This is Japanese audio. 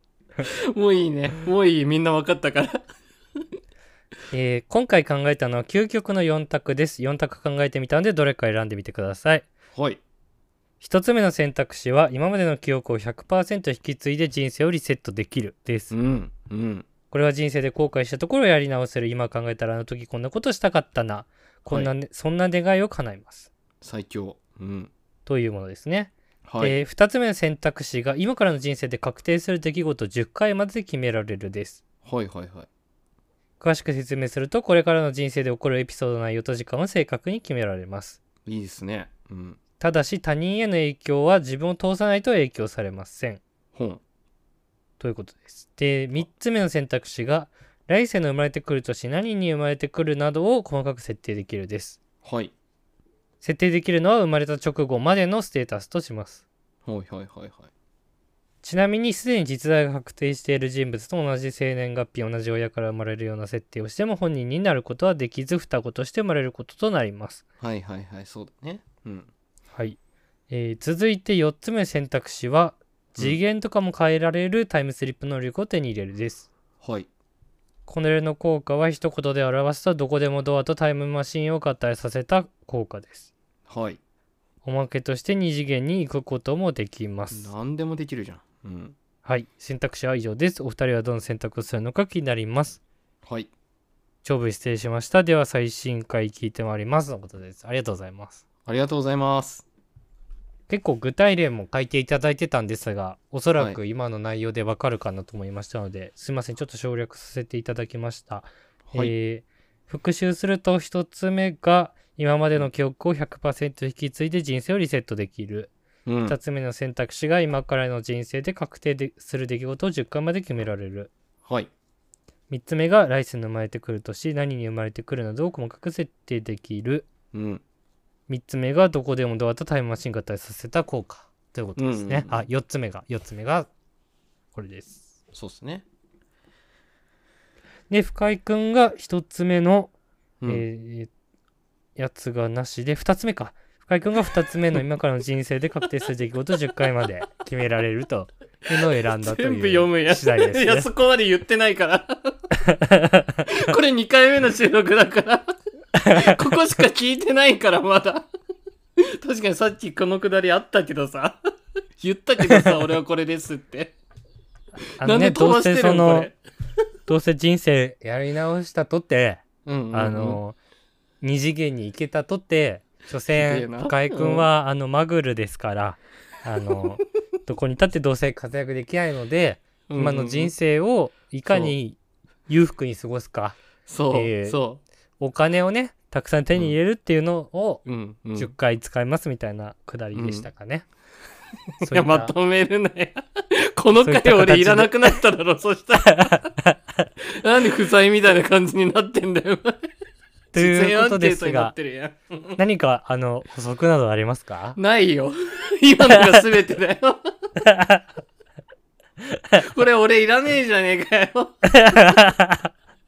もういいね。もういい。みんな分かったから。えー今回考えたのは究極の4択です。4択考えてみたんでどれか選んでみてください。はい。 1つ目の選択肢は今までの記憶を100%引き継いで人生をリセットできるですう。ん。うん。これは人生で後悔したところをやり直せる今考えたらあの時こんなことしたかったなこんなね、そんな願いを叶えます最強。うん。というものですね、はい。え2つ目の選択肢が今からの人生で確定する出来事を10回まで決められるですはいはいはい。詳しく説明するとこれからの人生で起こるエピソードの内容と時間を正確に決められますいいですね。うん。ただし他人への影響は自分を通さないと影響されません本。ということです。で、3つ目の選択肢が、来世の生まれてくる年、何に生まれてくるなどを細かく設定できるです。はい。設定できるのは生まれた直後までのステータスとしますはいはいはいはい。ちなみにすでに実在が確定している人物と同じ生年月日同じ親から生まれるような設定をしても本人になることはできず双子として生まれることとなりますはいはいはい。そうだね。うん。はい、えー続いて4つ目の選択肢はうん次元とかも変えられるタイムスリップ能力を手に入れるですはい。この例の効果は一言で表すとどこでもドアとタイムマシンを合体させた効果ですはい。おまけとして2次元に行くこともできます何でもできるじゃん。うん。はい、選択肢は以上です。お二人はどの選択をするのか気になります。はい。長文失礼しました。では最新回聞いてまいります。のことです。ありがとうございます。ありがとうございます。結構具体例も書いていただいてたんですが、おそらはく今の内容でわかるかなと思いましたので、すいません、ちょっと省略させていただきました。はい。えー復習すると1つ目が、今までの記憶を100%引き継いで人生をリセットできる。うん2つ目の選択肢が、今からの人生で確定でする出来事を10回まで決められる。はい。 3つ目が来世に生まれてくる年何に生まれてくるなどを細かく設定できるうん。 3つ目がどこでもドアとタイムマシン合体させた効果ということですね、うんうんうんあ4つ目が4つ目がこれですそうですね。で深井君が1つ目の、うんえーやつがなしで2つ目か深井君が2つ 目の今からの人生で確定する出来事を10回まで決められるというのを選んだと全部読むいやうつ。次第です、ね、いや、そこまで言ってないから。 これ2回目の収録だから。ここしか聞いてないから、まだ。確かにさっきこのくだりあったけどさ。言ったけ どさ、俺はこれですって。あのなねんで飛どばうしてせそるのこのれ。どうせ人生やり直したとってうんうんうんあ、の、二次元に行けたとって、所詮すげえな深井君は、あのマグルですから、あ のどこに立ってどうせ活躍できないので、うんうん今の人生をいかに裕福に過ごすか、そう、えーそお金をねたくさん手に入れるっていうのをう。うん、うん。 10回使いますみたいなくだりでしたかね。いそういや、ったまとめるなよ。このそういった回形で俺いらなくなっただろ、そしたら。なんで不在みたいな感じになってんだよ。ということで事前アンケートすになっがてるやん。何かあの補足などありますかないよ。 今のが全て だよ。これ俺いらねえじゃねえかよ。